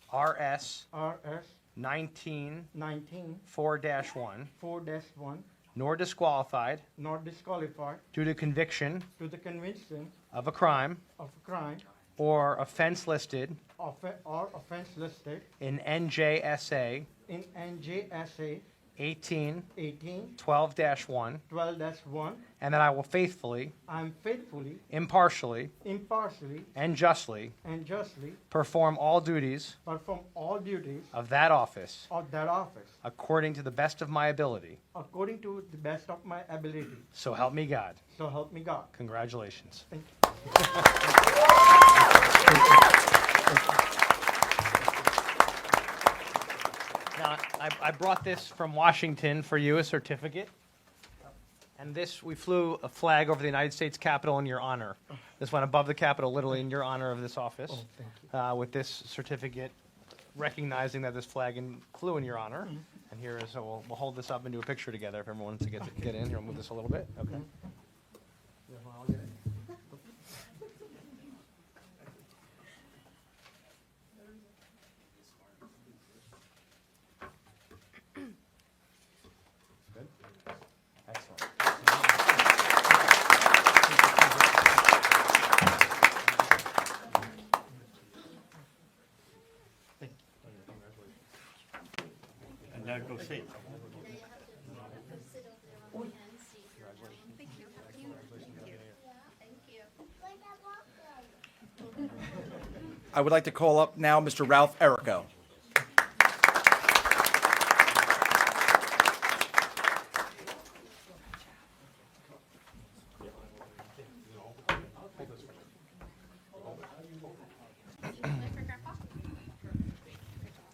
RS RS 19 19 4-1, 4-1, nor disqualified not disqualified due to conviction to the conviction of a crime of a crime or offense listed offe- or offense listed in NJSA in NJSA 18 18 12-1, 12-1. and that I will faithfully, I'm faithfully, impartially, impartially, and justly and justly perform all duties perform all duties of that office of that office according to the best of my ability. according to the best of my ability. So help me God. So help me God. Congratulations. Thank you. Now, I, I brought this from Washington for you, a certificate. And this, we flew a flag over the United States Capitol in your honor. This went above the Capitol, literally in your honor of this office. thank Uh, with this certificate recognizing that this flag in, flew in your honor. And here is, so we'll, we'll hold this up and do a picture together if everyone wants to get, get in. Here, I'll move this a little bit. Okay. Excellent. And now go see. Thank you. Thank you. Thank you. I would like to call up now Mr. Ralph Errico. Play for Grandpa?